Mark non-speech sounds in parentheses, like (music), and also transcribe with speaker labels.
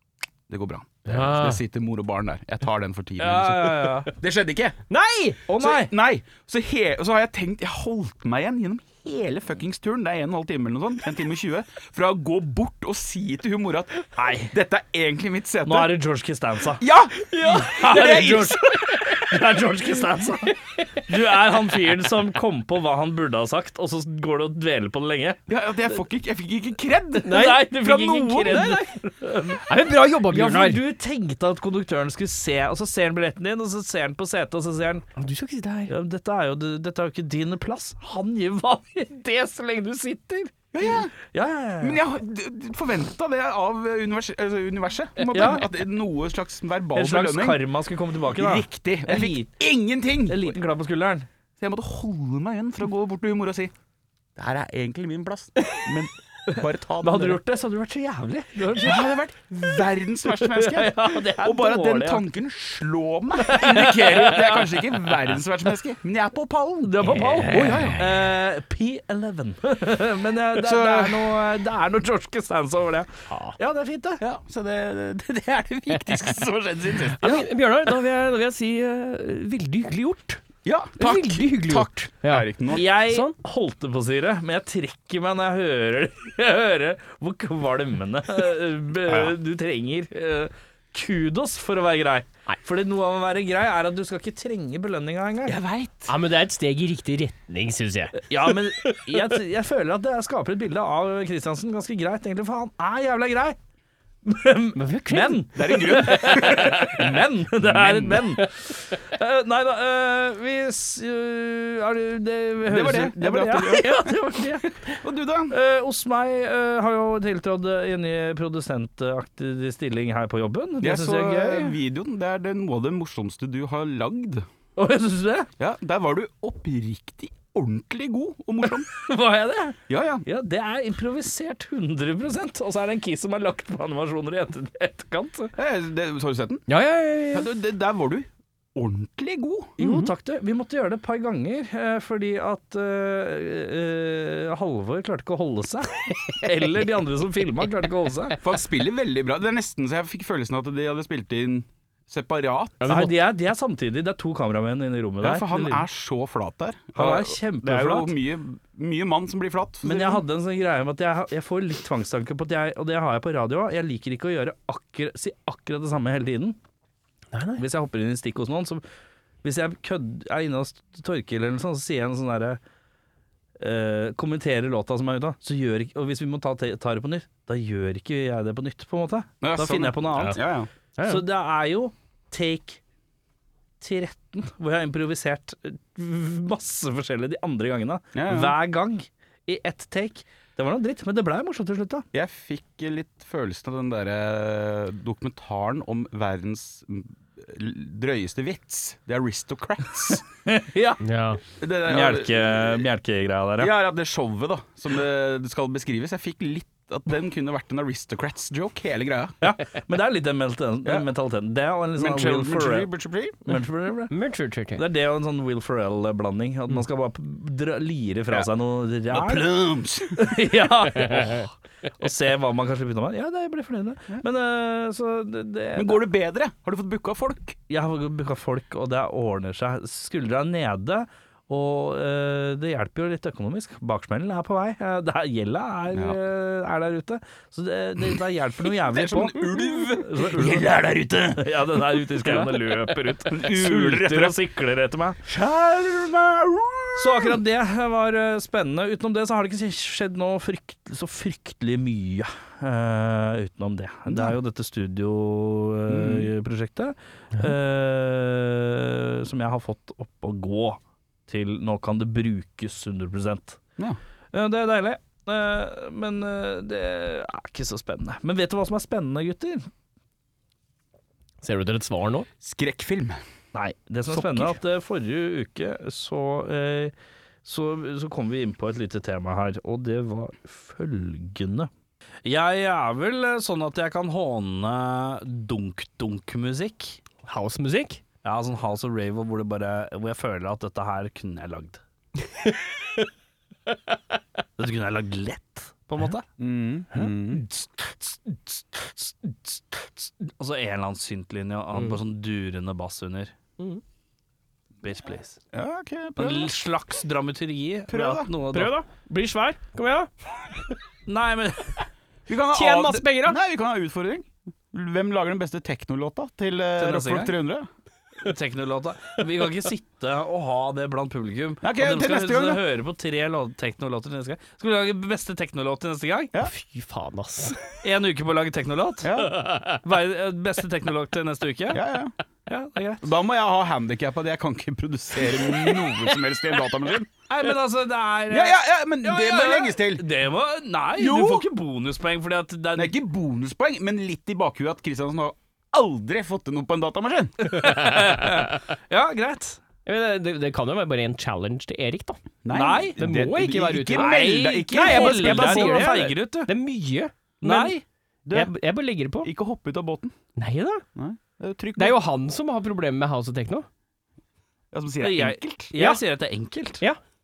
Speaker 1: det går bra. Det,
Speaker 2: Ja.
Speaker 1: det sitter mor og barn der. Jeg tar den for tidlig.
Speaker 3: Ah. Ja,
Speaker 1: liksom.
Speaker 3: ja, ja.
Speaker 1: Det skjedde ikke!
Speaker 3: Nei! Å nei!
Speaker 1: Så, nei. Så, he, og så har jeg tenkt Jeg holdt meg igjen gjennom hele fuckings turen. Det er en og en halv time eller noe sånt. En time og 20. Fra å gå bort og si til hun mora at Nei, dette er egentlig mitt sete.
Speaker 3: Nå er det George Costanza.
Speaker 1: ja! Det er det jeg innså.
Speaker 3: George, (laughs) det er George Costanza. Du er han fyren som kom på hva han burde ha sagt, og så går du og dveler på det lenge.
Speaker 1: Ja, at jeg, får ikke, jeg fikk ikke kred!
Speaker 3: (laughs) Nei, du fikk
Speaker 1: fra
Speaker 3: ikke
Speaker 1: noen.
Speaker 3: kred.
Speaker 1: Nei, nei.
Speaker 2: Nei, men bra jobba,
Speaker 3: Ja, for
Speaker 2: Bjørnar.
Speaker 3: du tenkte at konduktøren skulle se, og så ser han billetten din, og så ser han på setet, og så sier han
Speaker 2: Du skal ikke sitte her.
Speaker 3: ja, men dette, er jo, dette er jo ikke din plass. Han gir vanlig det så lenge du sitter.
Speaker 1: Ja, ja.
Speaker 3: Ja, ja, ja.
Speaker 1: Men jeg forventa det av univers, altså universet. På en måte.
Speaker 3: Ja.
Speaker 1: At noe slags verbal
Speaker 3: En slags
Speaker 1: belønning.
Speaker 3: karma skulle komme tilbake, da.
Speaker 1: Riktig. Jeg
Speaker 3: En
Speaker 1: fikk ingenting!
Speaker 3: En liten klapp på skulderen.
Speaker 1: Så jeg måtte holde meg igjen for å gå bort til mora og si Det her er egentlig min plass, men bare ta
Speaker 3: Men
Speaker 1: den.
Speaker 3: hadde du
Speaker 1: dere."
Speaker 3: gjort det, så hadde du vært så jævlig. Du hadde vært
Speaker 1: Jeg hadde vært verdens
Speaker 3: (laughs)
Speaker 1: verste
Speaker 3: så-
Speaker 1: menneske.
Speaker 3: Ja, det er
Speaker 1: Og bare at den
Speaker 3: dårlig, ja.
Speaker 1: tanken slår meg, indikerer at jeg er kanskje ikke verdens verste menneske, men jeg er på pallen.
Speaker 3: Du er på ball.
Speaker 1: Å, ja, ja.
Speaker 3: Eh, P11. (laughs) Men eh, det,
Speaker 1: Så-
Speaker 3: det, er noe, det er noe George Costanza over det. Ja, det er fint, det.
Speaker 1: ja, så det, det, det er det viktigste som har skjedd siden
Speaker 2: (laughs)
Speaker 1: sist.
Speaker 2: Ja, men Bjørnar, da vil jeg, da vil jeg si eh, veldig hyggelig gjort.
Speaker 1: Ja, takk.
Speaker 2: Veldig hyggelig
Speaker 1: Takk.
Speaker 2: gjort. Ja.
Speaker 1: Erik, nå
Speaker 3: Jeg
Speaker 2: Sånn.
Speaker 3: holdt det på å si det, men jeg trekker meg når jeg hører, (laughs) jeg hører hvor kvalmende eh, b- du trenger eh, kudos for å være grei. Fordi noe av å være grei er at du skal ikke trenge belønninga engang.
Speaker 1: Jeg veit.
Speaker 2: Ja, men det er et steg i riktig retning, syns jeg.
Speaker 3: Ja, men jeg, jeg føler at det skaper et bilde av Kristiansen ganske greit, egentlig, for han er jævla grei.
Speaker 2: Men, vi har kledd.
Speaker 3: Men
Speaker 1: Det er en grunn.
Speaker 3: (laughs) Men! Det er et men. Eh, nei da, eh, vi s- eh, er det, det, høres,
Speaker 1: var det.
Speaker 3: Det var det, (laughs) ja.
Speaker 1: Det var
Speaker 3: ja det var det.
Speaker 1: Og du, da?
Speaker 3: Eh, hos meg eh, har jo tiltrådt eh, en ny produsentaktig stilling her på jobben. Det
Speaker 1: Jeg
Speaker 3: syns
Speaker 1: så eh,
Speaker 3: jeg er gøy.
Speaker 1: videoen. Det er det- noe av det morsomste du har lagd.
Speaker 3: Og jeg syns det.
Speaker 1: Ja, Der var du oppriktig ordentlig god og morsom.
Speaker 3: Var jeg det?
Speaker 1: Ja, ja.
Speaker 3: Ja, det er improvisert 100 Og så er det en kis som er lagt på animasjoner i etter, etterkant.
Speaker 1: Eh, Det, så har du sett den?
Speaker 2: Ja, ja, ja, ja.
Speaker 1: Ja, det, det, der var du ordentlig god.
Speaker 3: Jo, takk du. Vi måtte gjøre det et par ganger, eh, fordi at eh, eh, Halvor klarte ikke å holde
Speaker 1: (laughs)
Speaker 3: seg. Eller de andre som filma, klarte ikke å holde seg.
Speaker 1: For han spiller veldig bra. Det er nesten så jeg fikk følelsen av at de hadde spilt inn separat.
Speaker 2: Ja, vi
Speaker 3: Nei,
Speaker 2: måtte-
Speaker 3: de er, de er samtidig. Det er to kameramenn inne i rommet
Speaker 1: Ja,
Speaker 3: der.
Speaker 1: for han
Speaker 3: Det lille-
Speaker 1: er så flat der.
Speaker 3: Han er
Speaker 1: Det er jo
Speaker 3: kjempeflat.
Speaker 1: mye, mye mann som blir flat.
Speaker 3: Men jeg hadde en sånn greie om at jeg, jeg får litt tvangstanker på at jeg, og det har jeg på radio òg, jeg liker ikke å gjøre akkur, si akkurat det samme hele tiden.
Speaker 2: Nei, nei.
Speaker 3: Hvis jeg hopper inn i stikk hos noen, så hvis jeg kødd, er inne hos Torkil eller noe sånt, så sier jeg en sånn derre eh, kommenterer låta som er ute, så gjør ikke, og hvis vi må ta, ta det på nytt, da gjør ikke jeg det på nytt, på en måte.
Speaker 1: Ja,
Speaker 3: Da
Speaker 1: sånn.
Speaker 3: finner jeg på noe annet.
Speaker 1: Ja, ja.
Speaker 2: Ja, ja.
Speaker 3: Så det er jo take 13, hvor jeg har improvisert eh, masse forskjellig de andre gangene.
Speaker 1: Ja, ja.
Speaker 3: Hver gang i ett take. Det var noe dritt, men det blei morsomt til slutt, da.
Speaker 1: Jeg fikk litt følelsen av den derre dokumentaren om eh, verdens drøyeste vits. Det er Aristocrats.
Speaker 3: Ja.
Speaker 2: Ja.
Speaker 1: (laughs) Det der-
Speaker 4: Mjelke, mjelkegreia der, ja.
Speaker 1: Ja, ja, det showet da som det, det skal beskrives. Jeg fikk litt at den kunne vært en Aristocrats-joke, hele greia.
Speaker 3: ja. (laughs) Men det er litt den menta-
Speaker 1: Ja.
Speaker 3: mentaliteten. Det er jo en litt
Speaker 1: Men
Speaker 3: sånn Will Ferrell- Men-
Speaker 2: Murder-tricker.
Speaker 3: Det er det og en sånn Will Ferrell-blanding. At man skal bare p- dra, lire fra
Speaker 1: Ja.
Speaker 3: seg noe (laughs) ræl.
Speaker 1: Plums!
Speaker 3: ja. Og se hva man kan slippe unna med. Ja, det jeg ble fornøyd med. Men eh, så det, det
Speaker 1: Men går det bedre? Har du fått booka folk?
Speaker 3: Jeg har booka folk, og det ordner seg. Skuldra er nede. Og eh, det hjelper jo litt økonomisk. Baksmellen er på vei. Eh, det er- Gjelda er,
Speaker 1: Ja.
Speaker 3: eh, er der ute. Så det, det, det hjelper noe
Speaker 1: (laughs) Det er
Speaker 3: jævlig
Speaker 1: som
Speaker 3: på.
Speaker 1: en ulv!
Speaker 3: Gjelda er der ute! ja, den er ute i skauen og løper ut. Sulter og sikler etter meg. Så akkurat det var eh, spennende. Utenom det så har det ikke skjedd noe frykt, så fryktelig mye. eh, utenom det. Det er jo dette studioprosjektet eh, som jeg har fått opp å gå til nå kan det brukes 100
Speaker 1: Ja.
Speaker 3: Eh, Det er deilig. Eh, Men eh, det er ikke så spennende. Men vet du hva som er spennende, gutter?
Speaker 2: Ser du etter et svar nå?
Speaker 1: Skrekkfilm.
Speaker 3: Nei, det som er
Speaker 1: Sokker.
Speaker 3: spennende er at eh, forrige uke så, eh, så, så kom vi inn på et lite tema her, og det var følgende. Jeg er vel eh, sånn at jeg kan håne dunk-dunk-musikk.
Speaker 2: Housemusikk?
Speaker 3: Ja, sånn House of Rave hvor, det bare, hvor jeg føler at dette her kunne jeg (laughs) lagd. dette kunne jeg lagd lett, på en måte.
Speaker 1: Mm,
Speaker 3: Og så Altså en eller annen syntlinje og han bare sånn durende bass under.
Speaker 2: Mhm.
Speaker 3: Bitch, please.
Speaker 1: Ja, ok, prøv.
Speaker 3: En slags dramaturgi.
Speaker 1: Prøv da.
Speaker 2: Prøv, da. Bli svær. Kom igjen, da.
Speaker 3: Nei, men (laughs)
Speaker 1: Vi kan ha
Speaker 2: Tjen
Speaker 1: av-
Speaker 2: masse penger, da.
Speaker 1: Nei, vi kan ha utfordring. Hvem lager den beste teknolåta til
Speaker 3: Til
Speaker 1: uh,
Speaker 3: neste
Speaker 1: Rockfolk 300?
Speaker 3: Teknolåta. Vi kan ikke sitte og ha det blant publikum.
Speaker 1: Ok,
Speaker 3: Og de
Speaker 1: til
Speaker 3: skal
Speaker 1: neste gang, da.
Speaker 3: høre på tre lå- teknolåter til neste gang. Skal vi lage beste teknolåt til neste gang?
Speaker 1: Ja.
Speaker 2: Fy faen, ass.
Speaker 3: Én uke på å lage teknolåt?
Speaker 1: Ja,
Speaker 3: Hver- Beste teknolog til neste uke?
Speaker 1: ja, ja.
Speaker 3: Ja, det er greit.
Speaker 1: Da må jeg ha handikap at jeg kan ikke produsere noe som helst i en datamaskin.
Speaker 3: Nei, men altså, det er
Speaker 1: (laughs) Ja, ja, ja, men
Speaker 3: Ja,
Speaker 1: det
Speaker 3: ja,
Speaker 1: må
Speaker 3: ja.
Speaker 1: legges til.
Speaker 3: Det må Nei,
Speaker 1: Jo.
Speaker 3: du får ikke bonuspoeng fordi at det
Speaker 1: Det er
Speaker 3: er
Speaker 1: ikke bonuspoeng, men litt i bakhuet at Kristiansen har aldri fått til noe på en datamaskin.
Speaker 3: Ja, greit.
Speaker 2: Ja, men det, det, det kan jo være bare en challenge til Erik, da.
Speaker 3: Nei,
Speaker 2: det må ikke være ute.
Speaker 1: Ikke meld
Speaker 3: Nei,
Speaker 1: deg ikke,
Speaker 3: nei, jeg bare,
Speaker 1: hold
Speaker 3: jeg bare
Speaker 1: deg
Speaker 3: sier
Speaker 1: nede.
Speaker 3: det. Feiger ut, du.
Speaker 2: Det er mye.
Speaker 3: Nei.
Speaker 1: Du,
Speaker 2: Jeg, jeg bare legger det på.
Speaker 1: Ikke hopp ut av båten.
Speaker 2: Nei da.
Speaker 1: Nei. Det er jo Trykk
Speaker 2: Det er jo han som har problemer med house og techno.
Speaker 1: Ja, som sier det er
Speaker 3: Jeg-
Speaker 1: enkelt.
Speaker 3: Jeg
Speaker 2: Ja.
Speaker 3: sier at det er enkelt.
Speaker 2: Ja.